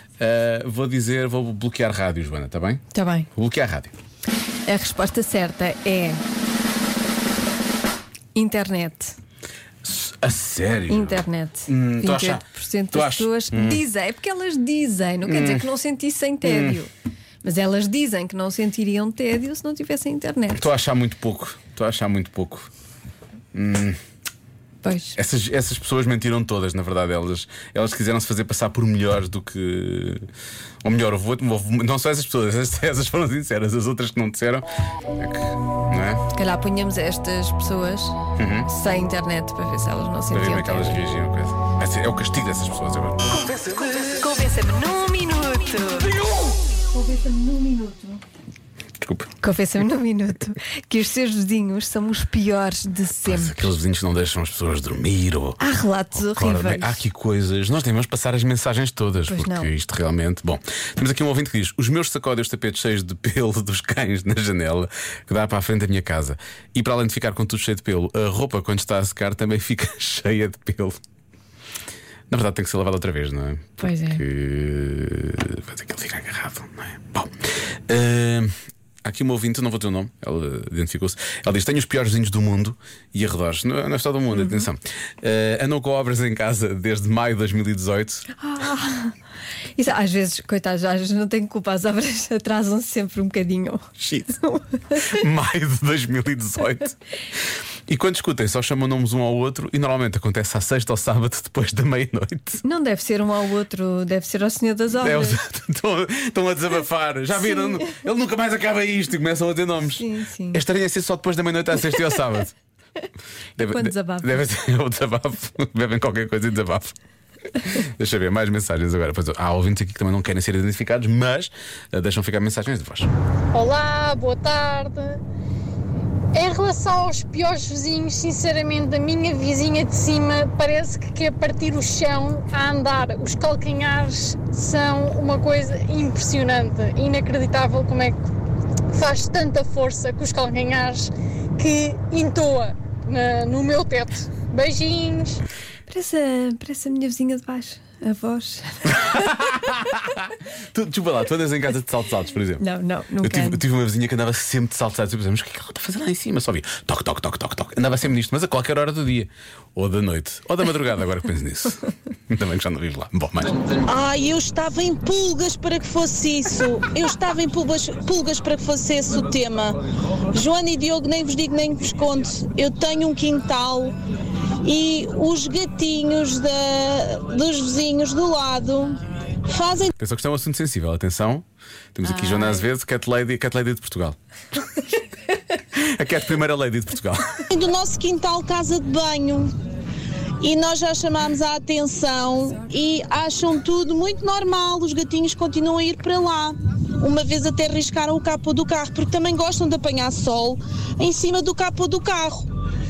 eh, vou dizer, vou bloquear rádio, Joana, está bem? Está Tá bem. Vou bloquear é rádio. A resposta certa é. Internet. A sério? Internet. Hum, tu acha? 28% Tu das acha? pessoas Hum. dizem, é porque elas dizem, não quer Hum. dizer que não sentissem tédio. Mas elas dizem que não sentiriam tédio se não tivessem internet. Estou a achar muito pouco. Estou a achar muito pouco. Hum. Pois. Essas, essas pessoas mentiram todas, na verdade. Elas, elas quiseram se fazer passar por melhores do que. Ou melhor, houve, outro- houve- não só essas pessoas, essas, essas foram sinceras, as outras que não disseram. é que- não é? Se calhar punhamos estas pessoas Uhum. sem internet para ver se elas não Para ver como sentiam é que elas tédio. reagiam. coisa. Vai ser- É o castigo dessas pessoas agora. Convença-me num minuto. Convença-me num minuto. Desculpa. Confessa-me num minuto que os seus vizinhos são os piores de sempre. Aqueles vizinhos que não deixam as pessoas dormir ou. Há relatos Ora horríveis. bem, né? há aqui coisas. Nós devemos passar as mensagens todas, Pois porque não. isto realmente. Bom, temos aqui um ouvinte que diz: Os meus sacodem os tapetes cheios de pelo dos cães na janela, que dá para a frente da minha casa. E para além de ficar com tudo cheio de pelo, a roupa, quando está a secar, também fica cheia de pelo. Na verdade, tem que ser lavada outra vez, não é? Pois é. Que. Vai ter que ele ficar agarrado, não é? Bom. ah, Há aqui uma ouvinte, não vou dizer o nome, ela identificou-se. Ela diz: Tenho os piores vizinhos do mundo e arredores. Não, é- não é só do mundo, atenção. Ah, andam com obras em casa desde maio de 2018. Ah, isso, às vezes, coitados, às vezes não tenho culpa, as obras atrasam-se sempre um bocadinho. Shit. maio de 2018. E quando escutem, só chamam nomes um ao outro e normalmente acontece à sexta ou sábado depois da meia-noite. Não deve ser um ao outro, deve ser ao senhor das obras. Eles É estão- Estão a desabafar. Já viram? Sim. Ele nunca mais acaba isto e começam a ter nomes. Sim, sim. É É estranho é ser só depois da meia-noite à sexta e ao sábado. Deve, Quando de- desabafam. Deve ser o desabafo. Bebem qualquer coisa e desabafo. Deixa eu ver, mais mensagens agora. Pois, há ouvintes aqui que também não querem ser identificados, mas ah, deixam ficar mensagens de voz. Olá, boa tarde. Em relação aos piores vizinhos, sinceramente, a minha vizinha de cima parece que quer partir o chão a andar. Os calcanhares são uma coisa impressionante, inacreditável como é que faz tanta força com os calcanhares que entoa na- no meu teto. Beijinhos! Parece, a- parece a minha vizinha de baixo, a voz. Tu, desculpa lá, tu andas em casa de saltos altos, por exemplo. Não, não, Eu nunca. tive, eu ando. tive uma vizinha que andava sempre de saltos altos. Eu pensei, mas o que é que ela está a fazer lá em cima? Só via toque, toque, toque, toque, toque. Andava sempre nisto, mas a qualquer hora do dia. Ou da noite. Ou da madrugada, agora que penso nisso. Também que já não vivo lá. Bom, mais. Ai, eu estava em pulgas para que fosse isso. Eu estava em pulgas, pulgas para que fosse esse o tema. Joana e Diogo, nem vos digo nem vos conto. Eu tenho um quintal e os gatinhos da- dos vizinhos do lado fazem. Atenção que isto é um assunto sensível. Atenção. Temos Ah. aqui Joana Azevedo, Cat Lady, Cat Lady de Portugal. a Cat Primeira Lady de Portugal. do nosso quintal casa de banho. E nós já chamámos a atenção e acham tudo muito normal, os gatinhos continuam a ir para lá. Uma vez até riscaram o capô do carro, porque também gostam de apanhar sol em cima do capô do carro.